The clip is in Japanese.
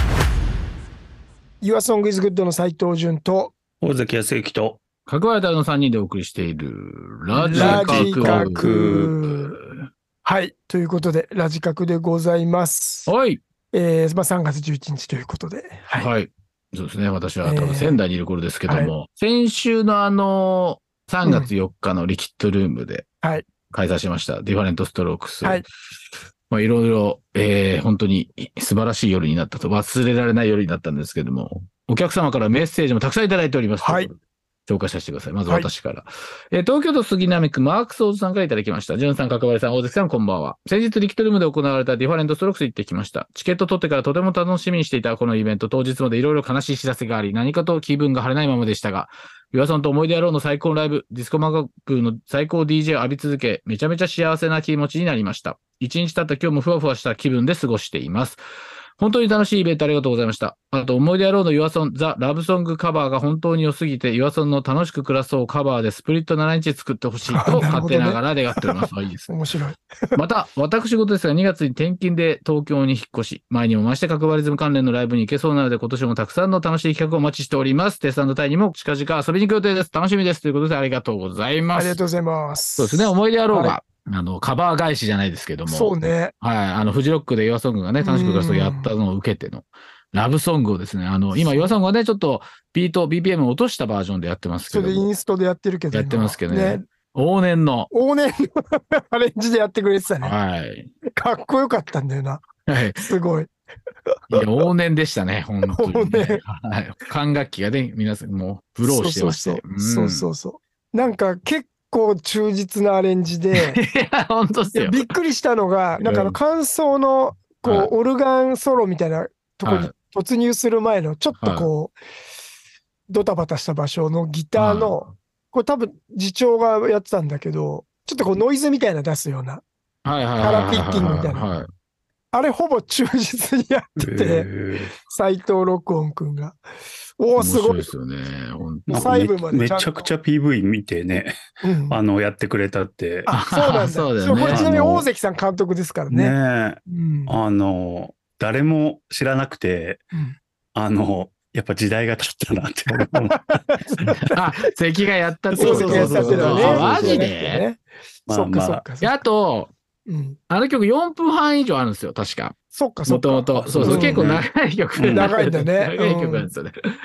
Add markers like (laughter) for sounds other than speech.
Your Song is Good の斉藤潤と、大関康之と、かぐわだの3人でお送りしている、ラジラカジク。カク。はい、ということで、ラジカクでございます。はい。えー、まあ3月11日ということで、はい。はい。そうですね。私はえー多分仙台にいる頃ですけども、先週のあの、3月4日のリキッドルームではい、開催しました、ディファレントストロークス。はい。まあ、いろいろ、えー本当に素晴らしい夜になったと、忘れられない夜になったんですけども、お客様からメッセージもたくさんいただいております。はい。紹介させてください。まずはい私から。えー東京都杉並区マークスおじさんからいただきました。ジュンさん、角張りさん、大関さん、こんばんは。先日、リキッドルームで行われたディファレントストロークス行ってきました。チケット取ってからとても楽しみにしていたこのイベント、当日までいろいろ悲しい知らせがあり、何かと気分が晴れないままでしたが、岩さんと思い出野郎の最高のライブ、ディスコマガクの最高 DJ を浴び続け、めちゃめちゃ幸せな気持ちになりました。一日経った今日もふわふわした気分で過ごしています。本当に楽しいイベントありがとうございました。あと、思い出野郎の YourSong、ザ・ラブソングカバーが本当に良すぎて、YourSong の楽しく暮らそうカバーでスプリット7インチ作ってほし (laughs) いなるほとどね勝手ながら願っております。あい (laughs) いですね面白い。また、私事ですが、2月に転勤で東京に引っ越し、前にも増して角張りズム関連のライブに行けそうなので、今年もたくさんの楽しい企画をお待ちしております。テスタイにも近々遊びに行く予定です。楽しみです。ということで、ありがとうございあまりがす。とうございます。そうですね、思い出あろうが、はあの、カバー返しじゃないですけども、そうね。はい、あの、フジロックで岩ソングがね、楽しく暮らすとやったのを受けての、ラブソングをですね、あの、今岩ソングはね、ちょっとビート、BPM を落としたバージョンでやってますけそどれでイも、ンストでやってるけど。やってますけどね。往年の、往年の (laughs) アレンジでやってくれてたね。はい。かっこよかったんだよな。はいすごい。いや、往年でしたね、本 (laughs) 当に、往年ね。はい。管楽器がね、皆さんもう、ブローしてまして。そうそうそう,、そううそう。なんか結構忠実なアレンジで、ん。いや、本当ですよ。びっくりしたのが、なんかあの感想の、こう、はいオルガンソロみたいなとこには突入する前の、ちょっとこう、ドタバタした場所のギターの、これ多分次長がやってたんだけど、ちょっとこうノイズみたいな出すような、はいはいはい。カラピッキングみたいなはい。あれほぼ忠実にやってて、斎藤録音くんが。おお、面す白ごいいで。すよね。本ま当あ細部までめちゃんとめちゃくちゃ PV 見てね、うんあの、やってくれたって。 (laughs) あ、そうなんだ。そうだそよねうこれちなみにあの大関さん監督ですからねね。えうんあの、誰も知らなくて、うんあの、やっぱ時代が経ったなって (laughs) 思う。あ、関がやったってそうそうそうそ関がやっうたってのはねあマジでねそっかそっか。であと、うんあの曲4分半以上あるんですよ、確か。そっかそもっか。ともと。そうそう、うん結構長い曲でうん長いんだね長い曲なんですよね。